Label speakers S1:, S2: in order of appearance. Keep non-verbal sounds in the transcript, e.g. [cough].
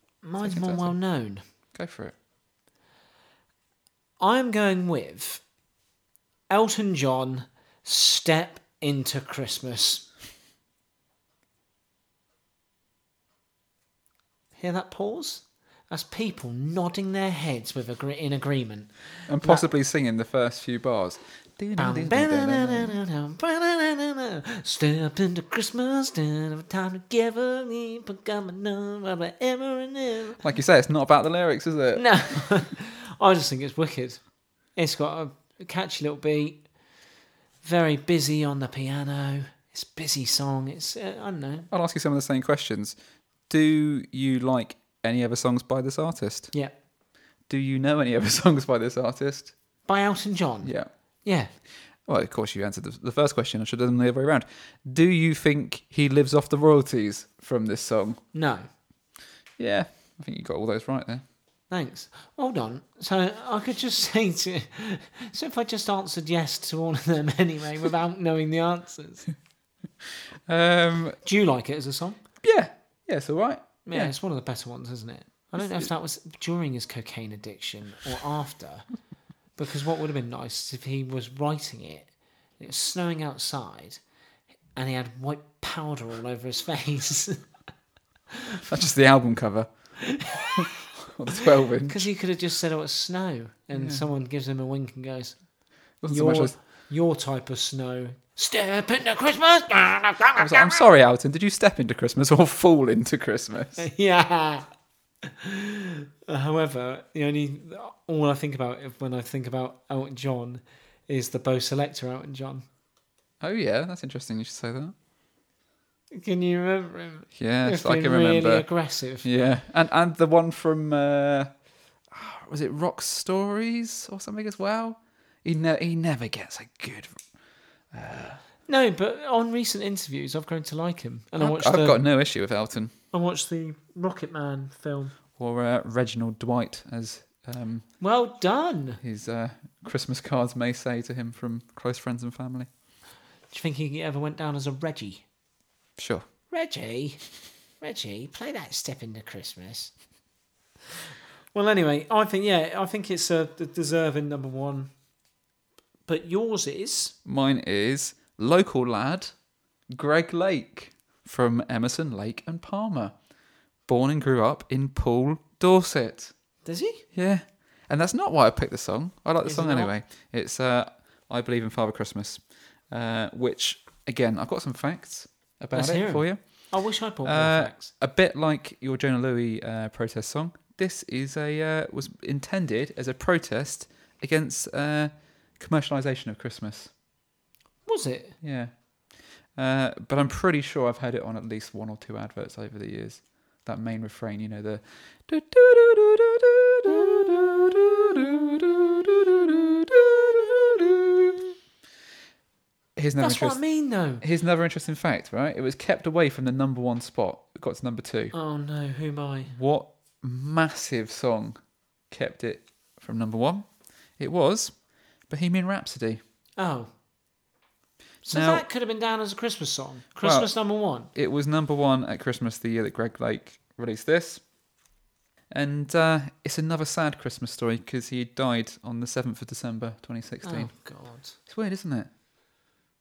S1: Mine's
S2: Second,
S1: more
S2: third.
S1: well known.
S2: Go for it.
S1: I'm going with Elton John. Step into Christmas. Hear that pause? That's people nodding their heads with agree- in agreement.
S2: And possibly singing the first few bars.
S1: Bum, ba-da-da-da-da-da, ba-da-da-da-da. Step into Christmas, then have time together, we become another forever and ever.
S2: Like you say, it's not about the lyrics, is it?
S1: [laughs] No, I just think it's wicked. It's got a catchy little beat, very busy on the piano. It's a busy song. It's uh, I don't know.
S2: I'll ask you some of the same questions. Do you like any other songs by this artist?
S1: Yeah,
S2: Do you know any other [laughs] songs by this artist?
S1: by Elton John.
S2: Yeah.
S1: yeah.
S2: Well, of course, you answered the, the first question. I should have done the other way around. Do you think he lives off the royalties from this song?
S1: No,
S2: Yeah, I think you got all those right there.
S1: Thanks. Hold on. So I could just [laughs] say to. So if I just answered yes to all of them [laughs] anyway without knowing the answers.
S2: Um,
S1: Do you like it as a song?
S2: yeah, yeah, it's all right.
S1: Yeah,
S2: Yeah.
S1: it's one of the better ones, isn't it? I don't know if that was during his cocaine addiction or after. [laughs] because what would have been nice is if he was writing it, and it was snowing outside, and he had white powder all over his [laughs] face. [laughs]
S2: That's just the album cover. or the 12 inch.
S1: Because he could have just said, "Oh, it's snow," and
S2: Yeah.
S1: someone gives him a wink and goes,
S2: Wasn't so
S1: "Your
S2: much as-
S1: your type of snow." Step into Christmas.
S2: I was like, I'm sorry, Alton. Did you step into Christmas or [laughs] fall into Christmas?
S1: [laughs] yeah. Uh, However, the only all I think about if- when I think about Elton John is the bow selector Elton John.
S2: Oh yeah, that's interesting. You should say that.
S1: Can you remember him?
S2: Yeah,
S1: It's
S2: I can
S1: really
S2: remember.
S1: aggressive.
S2: Yeah, and and the one from uh, was it Rock Stories or something as well? He ne- he never gets a good.
S1: No, but on recent interviews, I've grown to like him, and I
S2: I've,
S1: watched
S2: I've
S1: the
S2: got no issue with Elton
S1: I watched the Rocket Man film.
S2: or uh, Reginald Dwight, as um,
S1: Well done.
S2: his uh, Christmas cards may say to him from close friends and family.
S1: Do you think he ever went down as a Reggie?
S2: Sure.
S1: Reggie, Reggie, play that step into Christmas. Well, anyway, I think yeah, I think it's a d- deserving number one. But yours is
S2: Mine is local lad Greg Lake from Emerson, Lake and Palmer. Born and grew up in Poole, Dorset.
S1: does he?
S2: Yeah. And that's not why I picked the song. I like the
S1: Is it
S2: song
S1: not?
S2: anyway. It's uh, I Believe in Father Christmas, uh, which, again, I've got some facts about
S1: Let's hear
S2: it
S1: 'em.
S2: for you.
S1: I wish I bought more
S2: Uh,
S1: facts.
S2: A bit like your Jonah Louis uh, protest song, this is a uh, was intended as a protest against uh, commercialisation of Christmas.
S1: Was it?
S2: Yeah. Uh, but I'm pretty sure I've had it on at least one or two adverts over the years. That main refrain, you know, the. Here's another,
S1: That's what I
S2: interest-
S1: mean, though.
S2: here's another interesting fact, right? It was kept away from the number one spot. It got to number two.
S1: Oh no, who am I?
S2: What massive song kept it from number one? It was Bohemian Rhapsody.
S1: Oh, so
S2: Now-
S1: that could have been down as a Christmas song. Christmas number one.
S2: it was number one at Christmas the year that Greg Lake released this. And uh, it's another sad Christmas story because he died on the 7th of December 2016.
S1: Oh God,
S2: It's weird, isn't it?